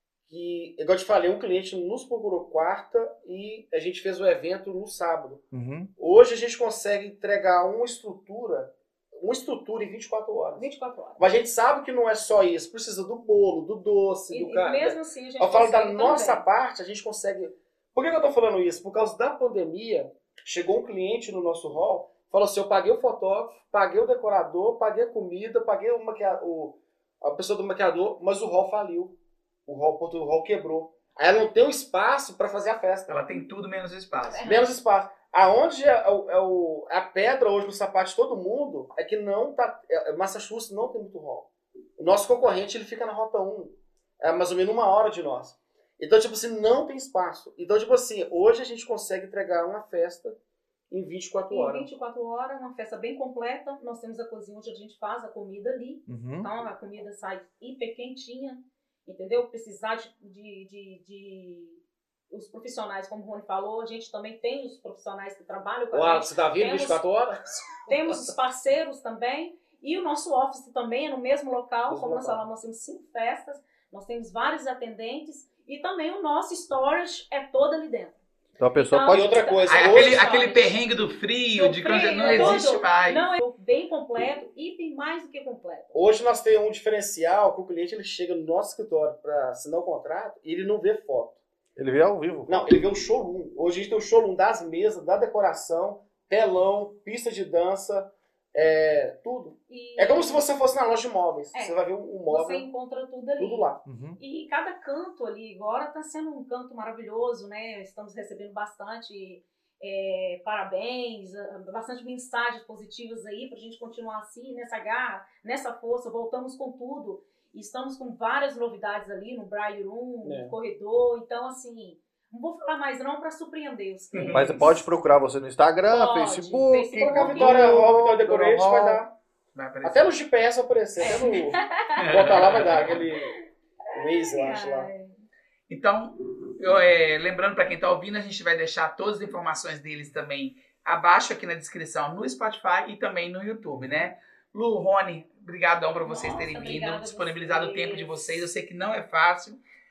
que, igual eu te falei, um cliente nos procurou quarta e a gente fez o evento no sábado. Uhum. Hoje a gente consegue entregar uma estrutura, uma estrutura em 24 horas. 24 horas. Mas a gente sabe que não é só isso, precisa do bolo, do doce, E, do e ca- mesmo assim, a gente. Eu falo da nossa também. parte, a gente consegue. Por que que eu tô falando isso? Por causa da pandemia, chegou um cliente no nosso hall, falou assim: eu paguei o fotógrafo, paguei o decorador, paguei a comida, paguei o maquia... o... a pessoa do maquiador, mas o hall faliu. O hall, o hall quebrou. Aí ela não tem um espaço para fazer a festa. Ela tem tudo menos espaço. É. Menos espaço. Aonde é o, é o- a pedra hoje no sapato de todo mundo é que não tá. é- Massachusetts não tem muito hall. O nosso concorrente ele fica na rota 1. É mais ou menos uma hora de nós. Então, tipo assim, não tem espaço. Então, tipo assim, hoje a gente consegue entregar uma festa em 24 Em horas. 24 horas, uma festa bem completa. Nós temos a cozinha onde a gente faz a comida ali. Uhum. Então a comida sai hiper quentinha, entendeu? Precisar de, de, de, de- os profissionais, como o Rony falou, a gente também tem os profissionais que trabalham com a Uau, gente. você tá vindo Temos- 24 horas? Temos os parceiros também. E o nosso office também é no mesmo local, Mesmo como nós local. falamos, nós temos cinco festas, nós temos vários atendentes e também o nosso storage é todo ali dentro. Então a pessoa Então, pode. E outra coisa, hoje, aquele, sabe? aquele perrengue do frio, Do de frio, não existe mais. Não, é bem completo e bem mais do que completo. hoje nós temos um diferencial que o cliente ele chega no nosso escritório para assinar o contrato e ele não vê foto. Ele vê ao vivo. Não, ele vê o showroom. Hoje a gente tem o showroom das mesas, da decoração, telão, pista de dança, é, tudo. E É como se você fosse na loja de móveis. É. Você vai ver um você móvel, encontra tudo ali. tudo lá. Uhum. E cada canto ali agora está sendo um canto maravilhoso, né? Estamos recebendo bastante é, parabéns, ah, bastante mensagens positivas aí para a gente continuar assim, nessa garra, nessa força. Voltamos com tudo. Estamos com várias novidades ali no Braille Room, É. no corredor. Então, assim, não vou falar mais não para surpreender os clientes. Mas pode procurar você no Instagram, Pode, Facebook. Facebook. Colocar a Vitória Hall, Vitória Decoration, vai dar. Vai. Até no GPS vai aparecer. Até no. Botar lá vai dar aquele. Waze, eu acho lá. Então, eu, é, lembrando para quem está ouvindo, a gente vai deixar todas as informações deles também abaixo aqui na descrição no Spotify e também no YouTube, né? Lu, Rony, brigadão para vocês Nossa, terem vindo, disponibilizado o tempo de vocês. Eu sei que não é fácil,